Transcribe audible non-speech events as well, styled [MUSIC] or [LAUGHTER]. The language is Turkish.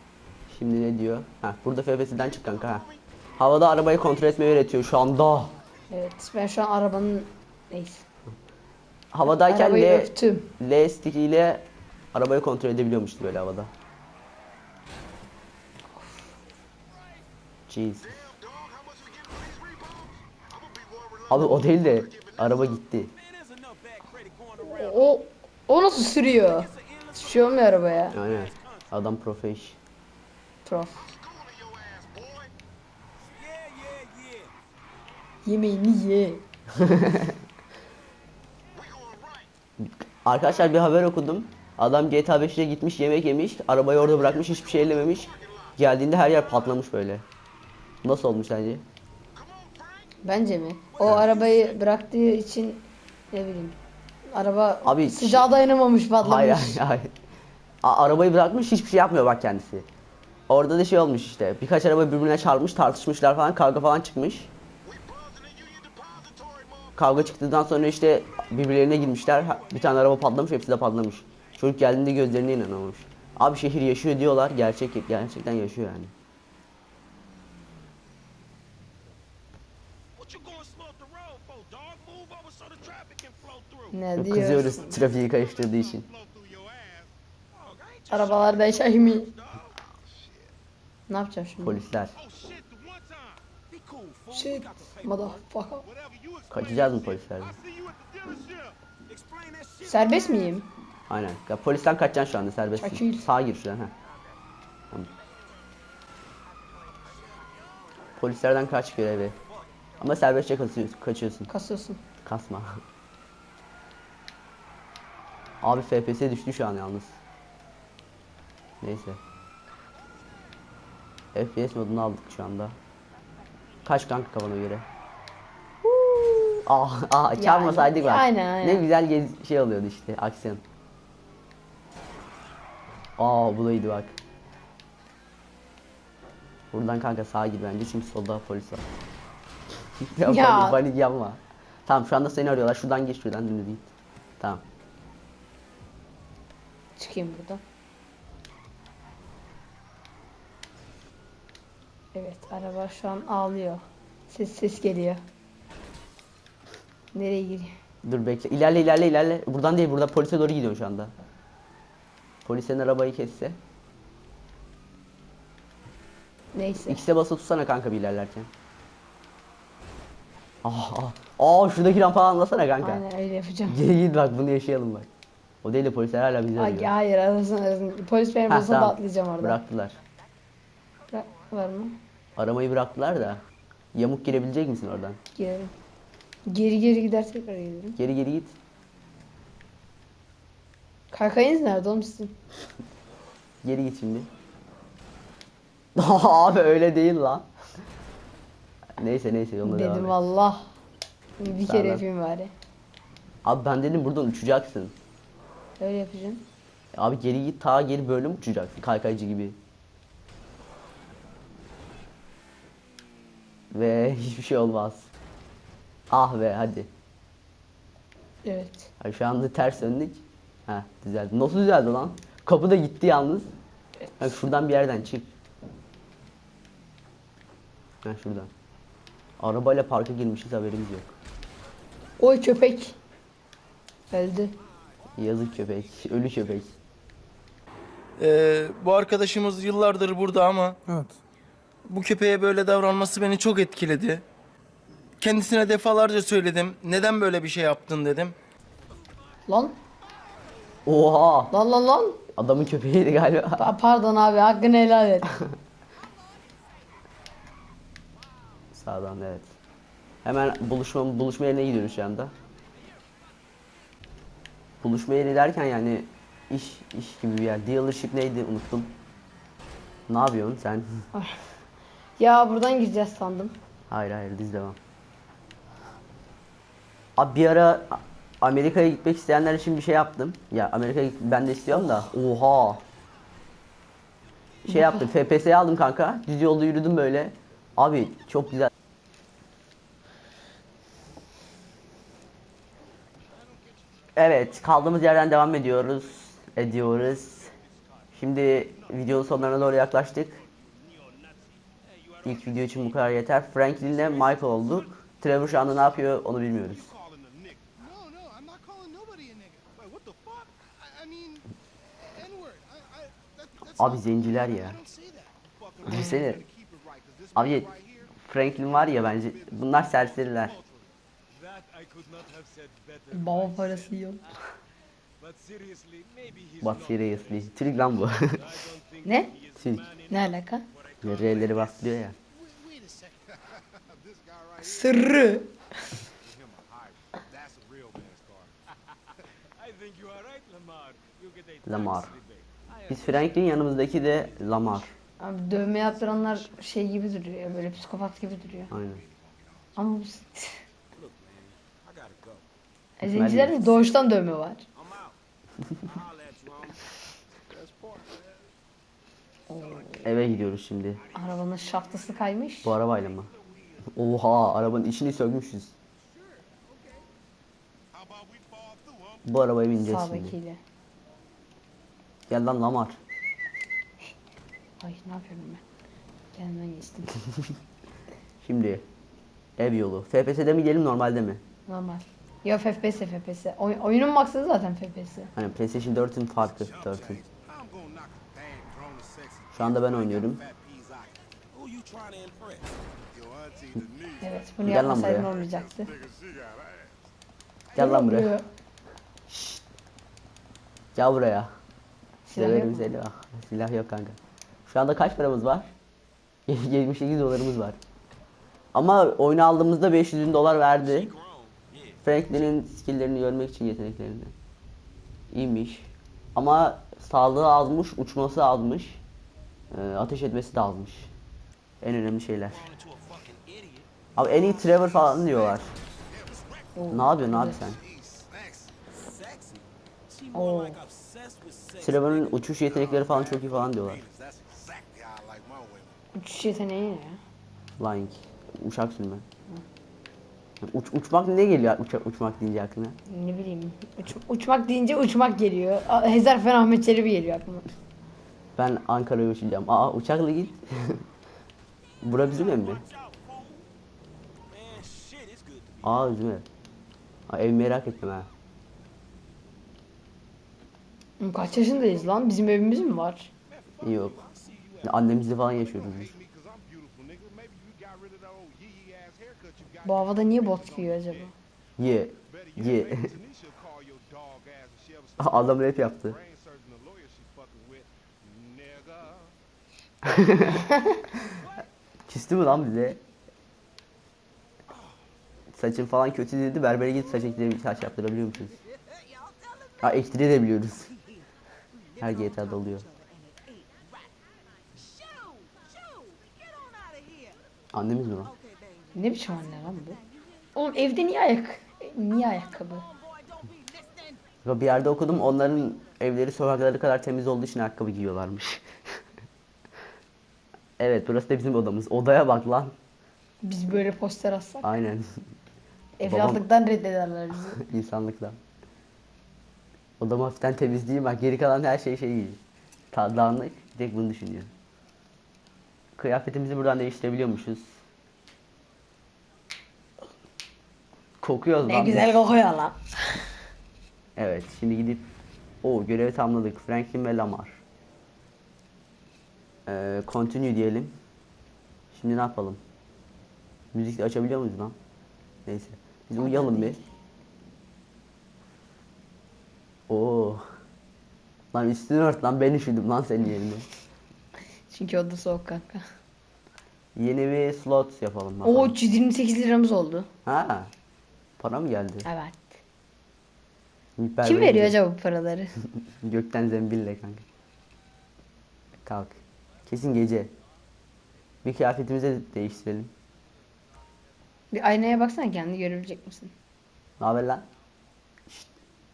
Şimdi ne diyor? Ha burada FPS'den çık kanka ha. Havada arabayı kontrol etmeyi öğretiyor şu anda. Evet ben şu an arabanın neyse. Havadayken Arabayı L, öptüm. L stick ile arabayı kontrol edebiliyormuştu böyle havada. Jeez. Abi o değil de araba gitti. O o nasıl sürüyor? Şey olmuyor arabaya. Aynen. Adam profeş. Prof. Yemeğini ye. [LAUGHS] Arkadaşlar bir haber okudum. Adam GTA 5'e gitmiş yemek yemiş. Arabayı orada bırakmış hiçbir şey ellememiş. Geldiğinde her yer patlamış böyle. Nasıl olmuş sence? Bence mi? O arabayı bıraktığı için ne bileyim. Araba Abi, sıcağa dayanamamış patlamış. Hayır hayır hayır. A- arabayı bırakmış hiçbir şey yapmıyor bak kendisi. Orada da şey olmuş işte. Birkaç araba birbirine çarpmış tartışmışlar falan kavga falan çıkmış. Kavga çıktıktan sonra işte birbirlerine girmişler. Bir tane araba patlamış hepsi de patlamış. Çocuk geldiğinde gözlerine inanamamış. Abi şehir yaşıyor diyorlar. Gerçek gerçekten yaşıyor yani. Ne diyor? Kızıyoruz trafiği karıştırdığı için. Arabalarda şey mi? Ne yapacağım şimdi? Polisler. Shit, motherfucker. Kaçacağız mı polislerden? Serbest miyim? Aynen. Ya polisten kaçacaksın şu anda serbestsin. Çekil. Sağa gir şuradan ha. Tamam. Polislerden kaç görevi. Ama serbestçe kaçıyorsun. kaçıyorsun. Kasıyorsun. Kasma. Abi FPS düştü şu an yalnız. Neyse. FPS modunu aldık şu anda. Kaç kanka kafana göre? Ah, ah çarpmasaydık bak. aynen, aynen. Ne güzel gez şey oluyordu işte aksiyon. Aa bu da iyiydi bak. Buradan kanka sağa gir bence çünkü solda polis var. [LAUGHS] ya, Ya. Panik yapma. Tamam şu anda seni arıyorlar. Şuradan geç şuradan dümdüz git. Tamam. Çıkayım buradan. Evet araba şu an ağlıyor. Ses ses geliyor. Nereye giriyor? Dur bekle. İlerle ilerle ilerle. Buradan değil burada polise doğru gidiyor şu anda. Polislerin arabayı kesse. Neyse. X'e basılı tutsana kanka bir ilerlerken. Aa, aa, aa şuradaki rampağı anlasana kanka. Aynen öyle yapacağım. Geri git bak bunu yaşayalım bak. O değil de polisler hala bizi Ay, arıyor. hayır arasın arasın. Polis benim Ha, olsa tamam. patlayacağım orada. Bıraktılar. Bırak. Var mı? Aramayı bıraktılar da. Yamuk girebilecek misin oradan? Girelim. Geri geri gider tekrar gelirim. Geri geri git. Kaykayınız nerede oğlum sizin? Geri git şimdi. [LAUGHS] Abi öyle değil lan. neyse neyse yoluna devam Dedim et. Allah. Bir kere Tamam. yapayım bari. Abi ben dedim buradan uçacaksın. Öyle yapacağım. Abi geri git ta geri böyle mi uçacaksın kaykaycı gibi? Ve [LAUGHS] hiçbir şey olmaz. Ah be hadi. Evet. Ay şu anda ters döndük. Ha düzeldi. Nasıl düzeldi lan? Kapı da gitti yalnız. Bak şuradan bir yerden çık. Ha şuradan. Arabayla parka girmişiz haberimiz yok. Oy köpek. Öldü. Yazık köpek, ölü köpek. Ee, bu arkadaşımız yıllardır burada ama bu köpeğe böyle davranması beni çok etkiledi. Kendisine defalarca söyledim. Neden böyle bir şey yaptın dedim. Lan. Oha! Lan lan lan. Adamın köpeğiydi galiba. Pa- pardon abi hakkını helal et. [LAUGHS] Sağdan evet. Hemen buluşma buluşma yerine gidiyoruz şu anda. Buluşma yeri derken yani iş iş gibi bir yer. Dealership neydi unuttum. Ne yapıyorsun sen? ya buradan gireceğiz sandım. hayır hayır diz devam. Abi bir ara Amerika'ya gitmek isteyenler için bir şey yaptım. Ya Amerika'ya ben de istiyorum da. Oha. Şey yaptım. [LAUGHS] FPS'yi aldım kanka. Düz yolda yürüdüm böyle. Abi çok güzel. Evet, kaldığımız yerden devam ediyoruz. Ediyoruz. Şimdi videonun sonlarına doğru yaklaştık. İlk video için bu kadar yeter. Franklin'le Michael olduk. Trevor şu anda ne yapıyor onu bilmiyoruz. Abi zenciler ya. Düşünsene. Abi Franklin var ya bence bunlar serseriler. Baba parası yok. But seriously, maybe he's Bak not. seriously. Türk lan bu. [LAUGHS] Ne? man Ne alaka? R'leri bastırıyor ya. [LAUGHS] Sırrı. [LAUGHS] Lamar. Biz Franklin yanımızdaki de Lamar. Abi dövme yaptıranlar şey gibi duruyor ya böyle psikopat gibi duruyor. Aynen. Ama bu zencilerde doğuştan dövme var. [LAUGHS] Eve gidiyoruz şimdi. Arabanın şaftası kaymış. Bu arabayla mı? Oha arabanın içini sökmüşüz. Bu arabaya bineceğiz şimdi. Sağdakiyle. Gel lan Lamar. Ay ne yapıyorum ben? Kendimden geçtim. [LAUGHS] Şimdi ev yolu. FPS'de mi gidelim normalde mi? Normal. Ya FPS FPS. Oy- oyunun maksadı zaten FPS. Hani PlayStation 4'ün farkı 4'ün. I'm gonna knock a dang grown and sexy. Şu anda ben oynuyorum. [LAUGHS] Evet bunu Gel lan yapmasaydım buraya. olmayacaktı. Ass. Gel lan buraya. Gel buraya. Silah yok Severim mu? seni. Ah, silah yok kanka. Şu anda kaç paramız var? [LAUGHS] 78 dolarımız var. Ama oyunu aldığımızda 500 bin dolar verdi. Franklin'in skilllerini görmek için yeteneklerini. İyiymiş. Ama sağlığı azmış, uçması azmış. Ee, ateş etmesi de azmış. En önemli şeyler. Abi en iyi Trevor falan diyorlar. Oo, Ne yapıyorsun abi sen? Sex. Trevor'ın uçuş yetenekleri falan çok iyi falan diyorlar. Uçuş yeteneği ne ya? Flying. Uçak sürme. Uç, uçmak ne geliyor uça, uçmak deyince aklına? Ne bileyim. Uç- uçmak deyince uçmak geliyor. A- Hezarfen Ahmet Çelebi geliyor aklıma. Ben Ankara'ya uçacağım. Aa uçakla git. [LAUGHS] Bura bizim ev mi? Aa bizim ev. Aa, ev merak ettim ha. Kaç yaşındayız lan? Bizim evimiz mi var? Yok. Annemizle falan yaşıyoruz Bu havada niye bot giyiyor acaba? Ye. Ye. [LAUGHS] Adam rap yaptı. Küstü mü lan bize? Saçın falan kötü dedi. Berbere git saç ektirebil saç yaptırabiliyor musunuz? Ha ektirebiliyoruz. Her GTA'da oluyor. Annemiz mi lan? Ne biçim anne lan bu? Oğlum evde niye ayak niye ayakkabı? Bir yerde okudum onların evleri sokakları kadar temiz olduğu için ayakkabı giyiyorlarmış. [LAUGHS] evet burası da bizim odamız. Odaya bak lan. Biz böyle poster atsak Aynen. evlatlıktan reddederler bizi. [LAUGHS] İnsanlıkla. Odam hafiften temiz değil bak geri kalan her şey şey iyi. Dağınık. Tek bunu düşünüyor. Kıyafetimizi buradan değiştirebiliyormuşuz. Kokuyoruz Ne lan. güzel kokuyor lan. Evet şimdi gidip o görevi tamamladık. Franklin ve Lamar. Ee, continue diyelim. Şimdi ne yapalım? Müzik açabiliyor muyuz lan? Neyse. Biz uyuyalım bir. Oo. Lan üstünü ört lan ben üşüdüm lan senin yerine. Çünkü o da soğuk kanka. Yeni bir slot yapalım bakalım. Oo 328 liramız oldu. Ha. Para mı geldi? Evet. Berber Kim veriyor acaba bu paraları? [LAUGHS] Gökten zembille kanka. Kalk. Kesin gece. Bir kıyafetimizi de değiştirelim. Bir aynaya baksana kendi görebilecek misin? Ne haber lan?